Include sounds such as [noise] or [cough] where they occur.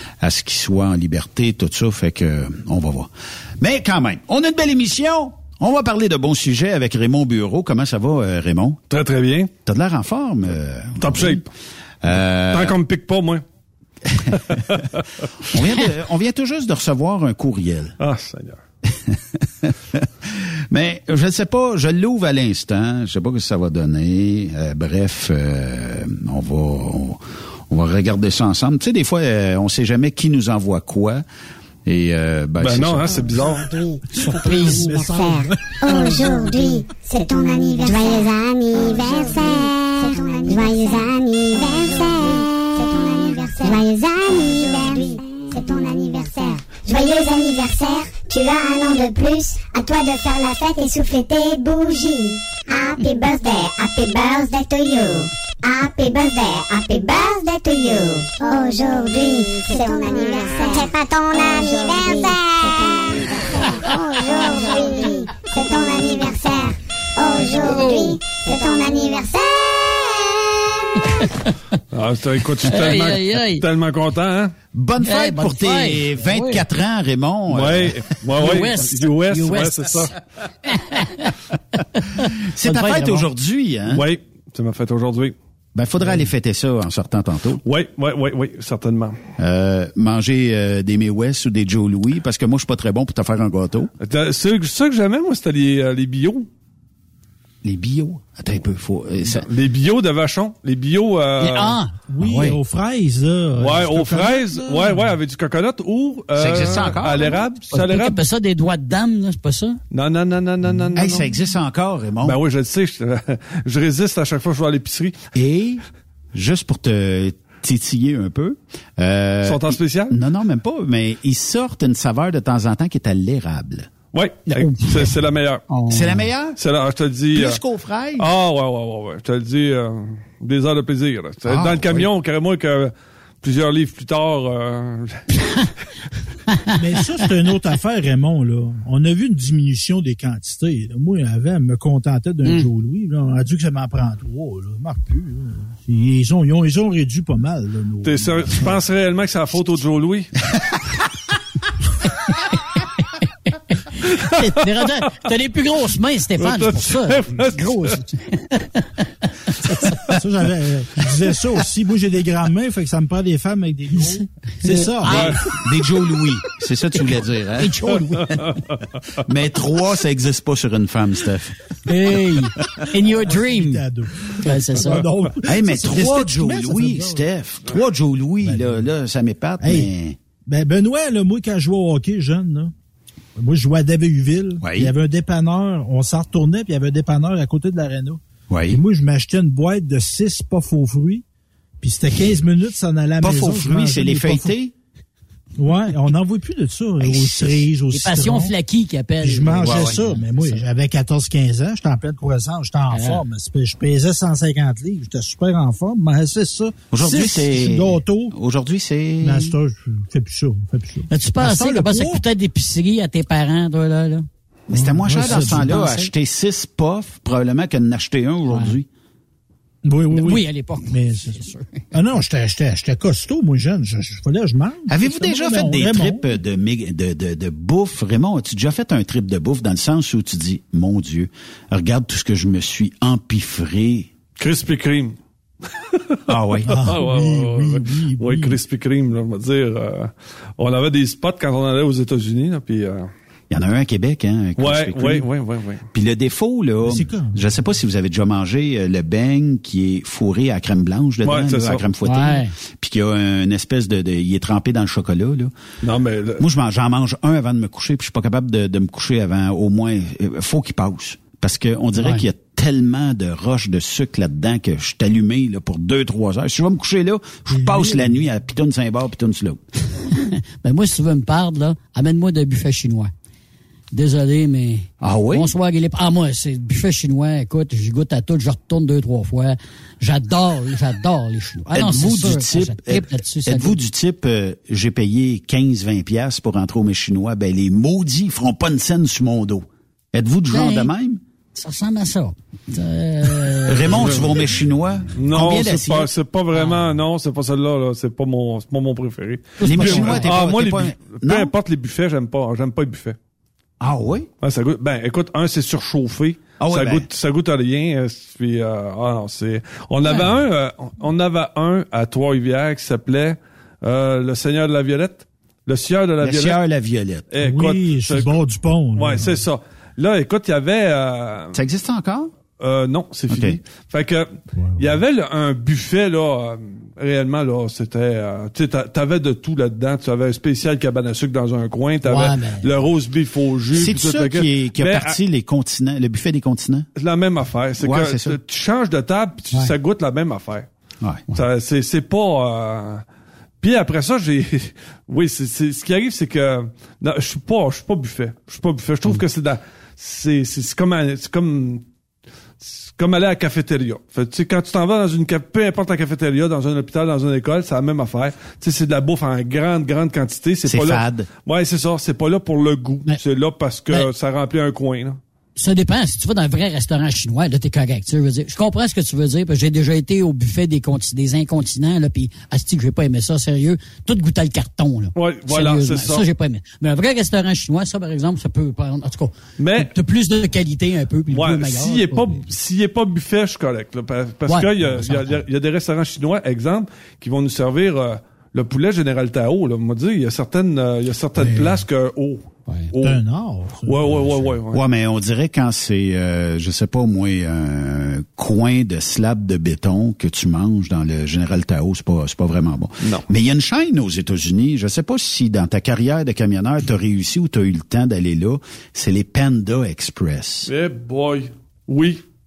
à ce qu'il soit en liberté, tout ça, fait que euh, on va voir. Mais quand même, on a une belle émission. On va parler de bons sujets avec Raymond Bureau. Comment ça va, euh, Raymond? Très, très bien. T'as de l'air en forme. euh, Top shape. Euh, Tant qu'on me pique pas, moi. [laughs] on, vient de- on vient tout juste de recevoir un courriel. Ah, Seigneur. [laughs] Mais je ne sais pas, je l'ouvre à l'instant, je sais pas ce que ça va donner. Euh, bref, euh, on va on, on va regarder ça ensemble. Tu sais, des fois, euh, on sait jamais qui nous envoie quoi. Et euh, ben, Ben c'est non, ça. hein, c'est bizarre. Surprise. Aujourd'hui, c'est ton anniversaire. Joyeux anniversaire. C'est ton anniversaire. Joyeux anniversaire. C'est ton anniversaire. Joyeux anniversaire. Tu as un an de plus. À toi de faire la fête et souffler tes bougies. Happy birthday, happy birthday to you. Happy birthday, happy birthday to you. Aujourd'hui, c'est ton anniversaire. C'est pas ton anniversaire. Aujourd'hui, c'est ton anniversaire. Aujourd'hui, c'est ton anniversaire. Ah, écoute, je suis tellement, aïe, aïe. tellement content, hein? Bonne fête Hey, bonne pour tes fête. 24 ans, Raymond. Euh, Ouais, ouais, ouais. US. US, ouais, c'est ça. [laughs] c'est ta fête, aujourd'hui, hein? Oui, c'est ma fête aujourd'hui. Ben, faudra aller fêter ça en sortant tantôt. Oui, oui, oui, oui, certainement. Euh, manger euh, des May West ou des Joe Louis, parce que moi, je suis pas très bon pour te faire un gâteau. Ce ce que j'aimais, moi, c'était les, euh, les bio. Les bio. Attends un peu, faut... euh, ça- Les bio de Vachon. Les bio... Euh, Ah, Oui, ouais. aux fraises, là. Ouais, aux fraises. là. Ouais, ouais, avec du coconut ou... Euh, Ça existe encore, À hein? l'érable. C'est à l'érable? appelles ça des doigts de dame, là, c'est pas ça? Non, non, non, non, non, non, non. Hey, non. ça existe encore, Raymond. Ben oui, je le sais. Je, [laughs] je résiste à chaque fois que je vais à l'épicerie. Et, juste pour te titiller un peu... Euh, Ils sont en spécial? Non, non, même pas, mais ils sortent une saveur de temps en temps qui est à l'érable. Oui, c'est c'est la meilleure. C'est la meilleure? C'est la, je te le dis. Plus euh, qu'aux fraises? Ah, ouais, ouais, ouais, ouais. Je te le dis, euh, des heures de plaisir. Ah, Dans le camion, carrément, que plusieurs livres plus tard, euh, [laughs] Mais ça, c'est une autre affaire, Raymond. Là. On a vu une diminution des quantités. là. Moi, avant, elle me contentais d'un Joe Louis. Là. On a dit que ça m'en prend trois. Là. Ça marche plus. là. Ils ont, ils, ont, ils ont réduit pas mal. Là, nos- t'es sûr- tu penses réellement que c'est la faute au Joe Louis? [laughs] T'as les plus grosses mains, Stéphane, c'est pour ça. [laughs] Grosse. Ça, j'avais, euh, je disais ça aussi. Moi, j'ai des grandes mains, fait que ça me prend des femmes avec des gros. C'est ça. Ah, des Joe Louis. C'est ça que tu voulais dire, hein? Des Joe Louis. Mais trois, ça existe pas sur une femme, Steph. Hey, in your dream. À deux. Ouais, c'est ça. Ah, non. Hey, mais Ça, trois Joe Louis. Steph. Trois Joe Louis, là, là, ça m'épate, Hey. Ben, Benoît, là, moi, quand je jouais au hockey jeune, là, moi, je jouais à David-Huville. Oui. Il y avait un dépanneur. On s'en retournait, puis il y avait un dépanneur à côté de l'aréna. mais... Et Oui. moi, je m'achetais une boîte de six pas faux fruits. Puis c'était 15 minutes, ça en allait à la Pas maison. faux fruits, c'est les feuilletés? Ouais, on n'en voit plus de ça. Aux c'est- cerises, aux Les passions flaquies qui appellent. Je mangeais Ouais, ouais. ça, mais moi, j'avais 14-15 ans, j'étais en pleine croissance, j'étais en Ah. forme. Je pesais 150 livres, j'étais super en forme, mais c'est ça. Aujourd'hui, c'est... d'auto. Aujourd'hui, c'est... Mais cette heure, je fais plus ça, je fais plus ça. As-tu À pensé comment ça coûtait d'épicerie à tes parents, toi, là, là? Mais c'était moins cher ça, dans ce tu temps-là, acheter six puffs, probablement que d'en acheter un aujourd'hui. Oui, oui, oui. Oui, à l'époque. Mais c'est sûr. Ah non, j'étais, j'étais, j'étais costaud, moi, jeune. Je, je, je mange. Avez-vous déjà fait des Raymond. trips de, mig- de, de, de bouffe? Raymond, as-tu déjà fait un trip de bouffe dans le sens où tu dis, mon Dieu, regarde tout ce que je me suis empiffré? Krispy Kreme. Ah oui. [laughs] Ah, ouais, oui, oui, oui, oui. Krispy Kreme, là, on va dire. euh, on avait des spots quand on allait aux États-Unis, là, puis... euh, Il y en a un à Québec, hein? ouais, ouais, ouais, ouais. Puis le défaut, là, Mais c'est quoi? je sais pas si vous avez déjà mangé euh, le beigne qui est fourré à crème blanche dedans, Ouais, c'est là, ça. à crème fouettée, Ouais. puis qu'il y a une espèce de, de- il est trempé dans le chocolat, là. Non, mais... le- Moi, j'en mange un avant de me coucher, puis je suis pas capable de, de me coucher avant au moins. euh, faut qu'il passe. Parce que on dirait Ouais. qu'il y a tellement de roches de sucre là-dedans que je suis allumé là, pour deux, trois heures. Si je vais me coucher là, je passe la nuit à Pitoune Saint-Bar, Pitoune Slow. [laughs] Ben, moi, si tu veux me perdre, là, amène-moi de buffet chinois. Désolé, mais. Ah oui? Bonsoir, Guilip. Ah, moi, c'est buffet chinois. Écoute, j'y goûte à tout. Je retourne deux, trois fois. J'adore, j'adore les Chinois. Ah êtes-vous du type, goûte. du type, euh, j'ai payé 15-20 pièces pour rentrer au mets chinois, ben les maudits feront pas une scène sur mon dos. Êtes-vous du genre Ben, de même? Ça ressemble à ça. Euh, [laughs] Raymond, tu vas au chinois? Non, c'est pas, c'est pas vraiment, non, c'est pas celle-là, là. C'est pas mon, c'est pas mon préféré. Les chinois, t'es ah, pas- moi, les pas- peu Non? importe les buffets, j'aime pas, j'aime pas les buffets. Ah oui? Ouais, ça goûte, ben, écoute, un, c'est surchauffé. Ah ouais, ça ben. goûte, ça goûte à rien. euh, Puis, euh, ah non, c'est, on avait un, euh, on avait un à Trois-Rivières qui s'appelait, euh, le Seigneur de la Violette. Le Sieur de la Violette. sieur, la violette. Écoute, oui, sur le c'est- bord du pont. là. Ouais, c'est ça. Là, écoute, il y avait, euh, Ça existe encore? euh, non, c'est fini. Fait que il y avait là, un buffet là, euh, réellement là, c'était, euh, tu t'avais de tout là-dedans. Tu avais un spécial cabane à sucre dans un coin, t'avais Ouais, mais- le rose beef au jus. C'est ça le qui, est, qui a Mais, parti les continents, le buffet des continents? à- la même affaire. C'est Ouais, que c'est tu- changes de table, tu- Ouais. ça goûte la même affaire. Ouais. C'est, c'est pas. euh, Puis après ça, j'ai. [laughs] oui, c'est, c'est- ce qui arrive, c'est que non, je suis pas, je suis pas buffet. Je suis pas buffet. Je trouve que c'est dans, c'est, c'est, c'est comme, un- c'est comme, c'est comme aller à la cafétéria. Fait, tu sais, quand tu t'en vas dans une, peu importe la cafétéria, dans un hôpital, dans une école, c'est la même affaire. Tu sais, c'est de la bouffe en grande, grande quantité. C'est, C'est pas fade. là. Ouais, c'est ça. C'est pas là pour le goût. C'est là parce que ça remplit un coin. Là. Ça dépend. Si tu vas dans un vrai restaurant chinois, là, t'es correct. Tu veux dire, je comprends ce que tu veux dire, parce que j'ai déjà été au buffet des, des incontinents, là, puis asti que j'ai pas aimé ça, sérieux. Tout goûtait le carton, là. Ouais, voilà, c'est ça. Ça, j'ai pas aimé. Mais un vrai restaurant chinois, ça, par exemple, ça peut prendre, en tout cas, Mais- t'as plus de qualité un peu, puis Ouais, meilleur. s'il est pas, s'il est pas buffet, je suis correct. là, pa- parce Ouais, qu'il y y, y a des restaurants chinois, exemple, qui vont nous servir euh, le poulet Général Tao. Là, on m'a dit, il y a certaines, euh, il y a certaines places que oh, Ouais. oh. Un. Ouais, ouais, ouais, ouais, ouais. Ouais, mais on dirait quand c'est, euh, je sais pas moi, un coin de slab de béton que tu manges dans le Général Tao, c'est pas, c'est pas vraiment bon. Non. Mais il y a une chaîne aux États-Unis, je sais pas si dans ta carrière de camionneur, t'as réussi ou t'as eu le temps d'aller là, c'est les Panda Express. Eh boy, oui.